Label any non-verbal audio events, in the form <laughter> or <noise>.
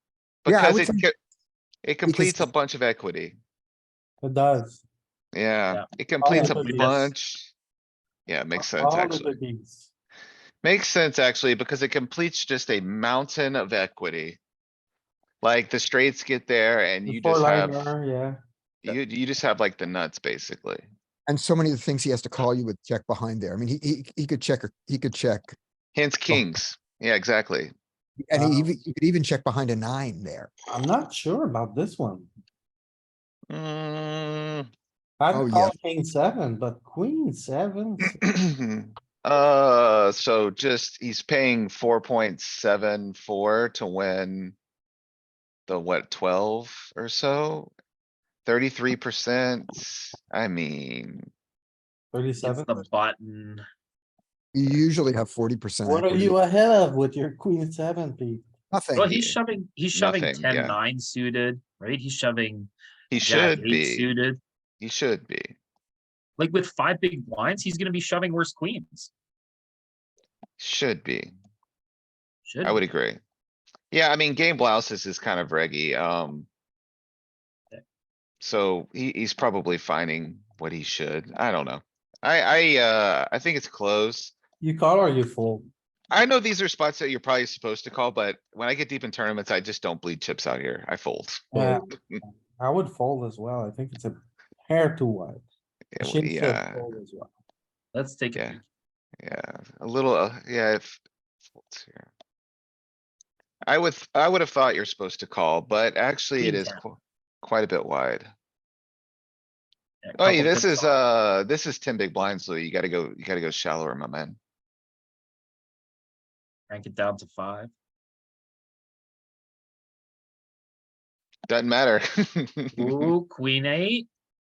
Yeah, I Because would it, say- co- it completes a bunch of equity. It does. Yeah, Yeah. it completes a the bigs. bunch. Yeah, it makes sense, All of actually. the bigs. Makes sense, actually, because it completes just a mountain of equity. Like the straights get there and The you just have, four-liner, Yeah, you, you just have like the nuts, basically. And so many of the things he has to call you with check behind there. I mean, he, he, he could check, or he could check. Oh. Hence kings. Yeah, exactly. And he, Wow. even- you could even check behind a nine there. I'm not sure about this one. Mm, Oh, I'd yeah. call king seven, but <laughs> queen seven, <clears throat> Uh, so just, he's paying four point seven four to win. The what, twelve or so? Thirty-three percent, I mean, It's thirty-seven. the button. You usually have forty percent. What are you ahead of with your queen seven, Pete? Well, Nothing. he's shoving, he's shoving Nothing, ten yeah. nine suited, right? He's shoving he should jack eight be, suited. he should be, Like with five big blinds, he's gonna be shoving worse queens. should be, Should, I would be. agree. Yeah, I mean, game blouses is kind of reggy, um. So he, he's probably finding what he should, I don't know. I, I, uh, I think it's close. You call or you fold? I know these are spots that you're probably supposed to call, but when I get deep in tournaments, I just don't bleed chips out here. I fold. Yeah, <laughs> I would fold as well. I think it's a hair too wide. Yeah, uh, well, I shouldn't say Yeah, fold as well. let's take Yeah. a peek. yeah, a little, uh, yeah, if. folds here. I would, I would have thought you're supposed to call, but actually it Queen is jack. qu- quite a bit wide. Yeah, Oh, yeah, couple this good is, spots. uh, this is ten big blinds, Louis. You gotta go, you gotta go shallower, my man. Crank it down to <laughs> five. Doesn't matter. Ooh, queen eight.